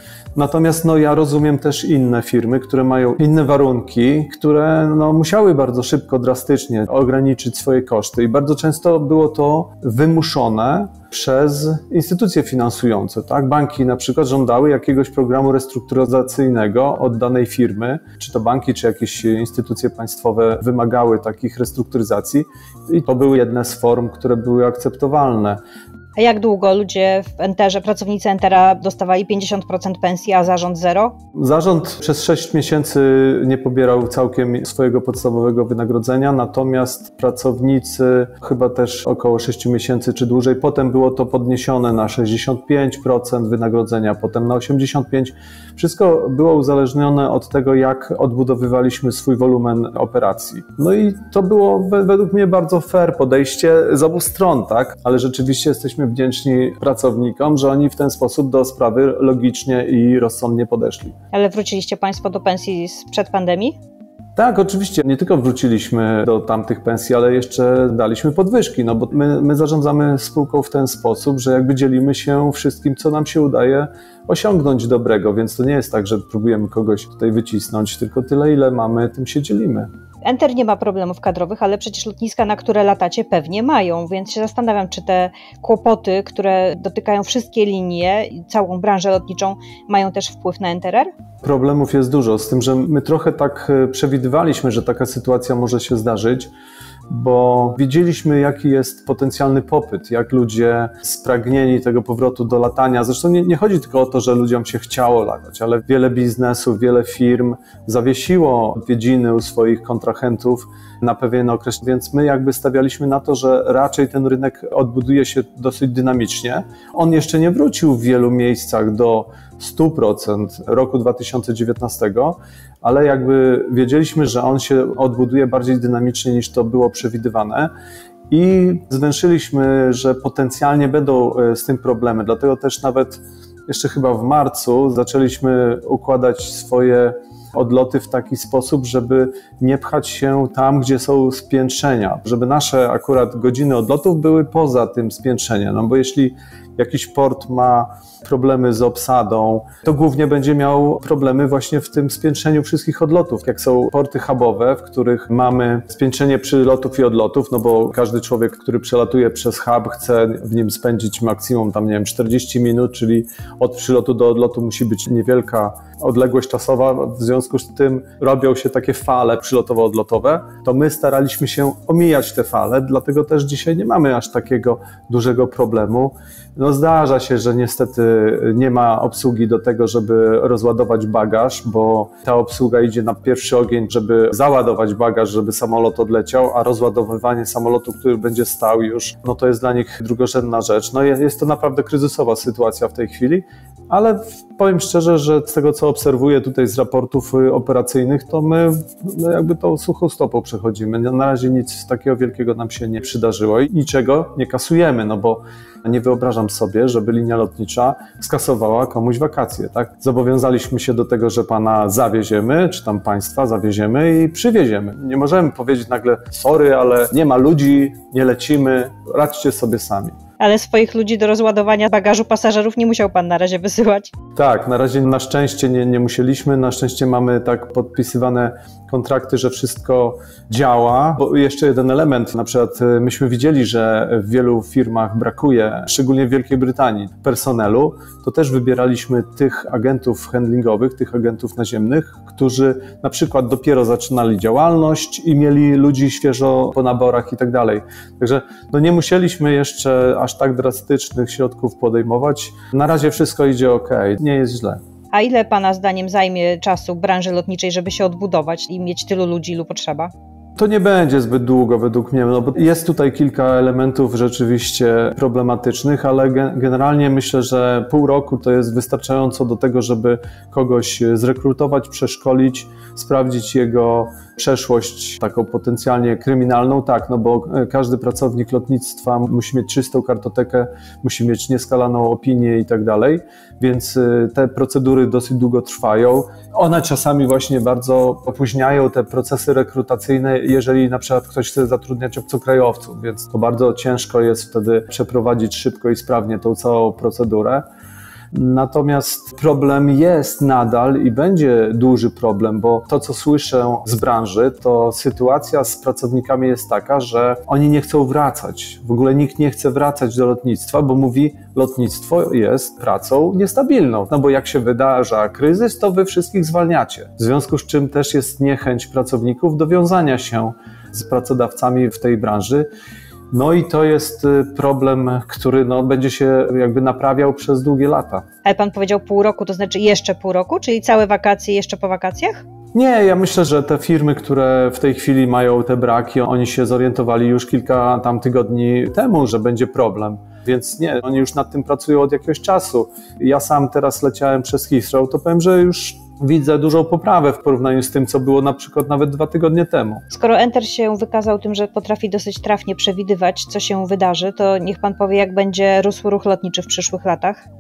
Natomiast no, ja rozumiem też inne firmy, które mają inne warunki, które no, musiały bardzo szybko, drastycznie ograniczyć swoje koszty i bardzo często było to wymuszone przez instytucje finansujące. Tak? Banki na przykład żądały jakiegoś programu restrukturyzacyjnego od danej firmy, czy to banki, czy jakieś instytucje państwowe wymagały takich restrukturyzacji i to były jedne z form, które były akceptowalne. Jak długo ludzie w Enterze, pracownicy Entera dostawali 50% pensji, a zarząd zero? Zarząd przez 6 miesięcy nie pobierał całkiem swojego podstawowego wynagrodzenia, natomiast pracownicy chyba też około 6 miesięcy czy dłużej. Potem było to podniesione na 65% wynagrodzenia, potem na 85%. Wszystko było uzależnione od tego, jak odbudowywaliśmy swój wolumen operacji. No i to było według mnie bardzo fair podejście z obu stron, tak? Ale rzeczywiście jesteśmy jesteśmy wdzięczni pracownikom, że oni w ten sposób do sprawy logicznie i rozsądnie podeszli. Ale wróciliście Państwo do pensji sprzed pandemii? Tak, oczywiście. Nie tylko wróciliśmy do tamtych pensji, ale jeszcze daliśmy podwyżki, no bo my, my zarządzamy spółką w ten sposób, że jakby dzielimy się wszystkim, co nam się udaje osiągnąć dobrego, więc to nie jest tak, że próbujemy kogoś tutaj wycisnąć, tylko tyle, ile mamy, tym się dzielimy. Enter nie ma problemów kadrowych, ale przecież lotniska, na które latacie, pewnie mają, więc się zastanawiam, czy te kłopoty, które dotykają wszystkie linie całą branżę lotniczą, mają też wpływ na Enterer? Problemów jest dużo, z tym, że my trochę tak e, przewidywaliśmy, że taka sytuacja może się zdarzyć bo widzieliśmy, jaki jest potencjalny popyt, jak ludzie spragnieni tego powrotu do latania. Zresztą nie, nie, chodzi tylko o to, że ludziom się chciało latać, ale wiele biznesów, wiele firm zawiesiło odwiedziny u swoich kontrahentów na pewien okres, więc my jakby stawialiśmy na to, że raczej ten rynek odbuduje się dosyć dynamicznie. On jeszcze nie wrócił w wielu miejscach do 100% roku 2019, ale jakby wiedzieliśmy, że on się odbuduje bardziej dynamicznie niż to było przewidywane. I zwęszyliśmy, że potencjalnie będą e, z tym problemy. Dlatego też nawet jeszcze chyba w marcu zaczęliśmy układać swoje odloty w taki sposób, żeby nie pchać się tam, gdzie są spiętrzenia, żeby nasze akurat godziny odlotów były poza tym spiętrzeniem. No bo jeśli jakiś port ma problemy z obsadą, to głównie będzie miał problemy właśnie w tym spiętrzeniu wszystkich odlotów. Jak są porty hubowe, w których mamy spiętrzenie przylotów i odlotów, no bo każdy człowiek, który przelatuje przez hub, chce w nim spędzić maksimum tam, nie wiem, 40 minut, czyli od przylotu do odlotu musi być niewielka odległość czasowa, w związku z tym robią się takie fale przylotowo-odlotowe, to my staraliśmy się omijać te fale, dlatego też dzisiaj nie mamy aż takiego dużego problemu. No zdarza się, że niestety nie ma obsługi do tego, żeby rozładować bagaż, bo ta obsługa idzie na pierwszy ogień, żeby załadować bagaż, żeby samolot odleciał, a rozładowywanie samolotu, który będzie stał już, no to jest dla nich drugorzędna rzecz. No jest to naprawdę kryzysowa sytuacja w tej chwili, ale powiem szczerze, że z tego co obserwuję tutaj z raportów y, operacyjnych, to my no jakby tą suchą stopą przechodzimy. Na razie nic takiego wielkiego nam się nie przydarzyło i niczego nie kasujemy, no bo nie wyobrażam sobie, żeby linia lotnicza skasowała komuś wakacje, tak? Zobowiązaliśmy się do tego, że pana zawieziemy, czy tam państwa zawieziemy i przywieziemy. Nie możemy powiedzieć nagle, sorry, ale nie ma ludzi, nie lecimy, radźcie sobie sami ale swoich ludzi do rozładowania bagażu pasażerów nie musiał pan na razie wysyłać. Tak, na razie na szczęście nie, nie musieliśmy. Na szczęście mamy tak podpisywane kontrakty, że wszystko działa. Bo jeszcze jeden element, na przykład y, myśmy widzieli, że w wielu firmach brakuje, szczególnie w Wielkiej Brytanii, personelu, to też wybieraliśmy tych agentów handlingowych, tych agentów naziemnych, którzy na przykład dopiero zaczynali działalność i mieli ludzi świeżo po naborach i tak dalej. Także no nie musieliśmy jeszcze aż tak drastycznych środków podejmować. Na razie wszystko idzie ok, nie jest źle. A ile Pana zdaniem zajmie czasu branży lotniczej, żeby się odbudować i mieć tylu ludzi, ilu potrzeba? To nie będzie zbyt długo według mnie, no bo jest tutaj kilka elementów rzeczywiście problematycznych, ale generalnie myślę, że pół roku to jest wystarczająco do tego, żeby kogoś zrekrutować, przeszkolić, sprawdzić jego przeszłość taką potencjalnie kryminalną, tak, no bo e, każdy pracownik lotnictwa musi mieć czystą kartotekę, musi mieć nieskalaną opinię i tak dalej, więc e, te procedury dosyć długo trwają. One czasami właśnie bardzo opóźniają te procesy rekrutacyjne, jeżeli na przykład ktoś chce zatrudniać obcokrajowców, więc to bardzo ciężko jest wtedy przeprowadzić szybko i sprawnie tą całą procedurę. Natomiast problem jest nadal i będzie duży problem, bo to, co słyszę z branży, to sytuacja z pracownikami jest taka, że oni nie chcą wracać. W ogóle nikt nie chce wracać do lotnictwa, bo mówi, lotnictwo jest pracą niestabilną. No bo jak się wydarza kryzys, to wy wszystkich zwalniacie. W związku z czym też jest niechęć pracowników do wiązania się z pracodawcami w tej branży. No i to jest y, problem, który no, będzie się jakby naprawiał przez długie lata. Ale pan powiedział pół roku, to znaczy jeszcze pół roku, czyli całe wakacje jeszcze po wakacjach? Nie, ja myślę, że te firmy, które w tej chwili mają te braki, oni się zorientowali już kilka tam tygodni temu, że będzie problem. Więc nie, oni już nad tym pracują od jakiegoś czasu. Ja sam teraz leciałem przez Heathrow, to powiem, że już widzę dużą poprawę w porównaniu z tym, co było na przykład nawet dwa tygodnie temu. Skoro Enter się wykazał tym, że potrafi dosyć trafnie przewidywać, co się wydarzy, to niech pan powie, jak będzie rósł ruch lotniczy w przyszłych latach?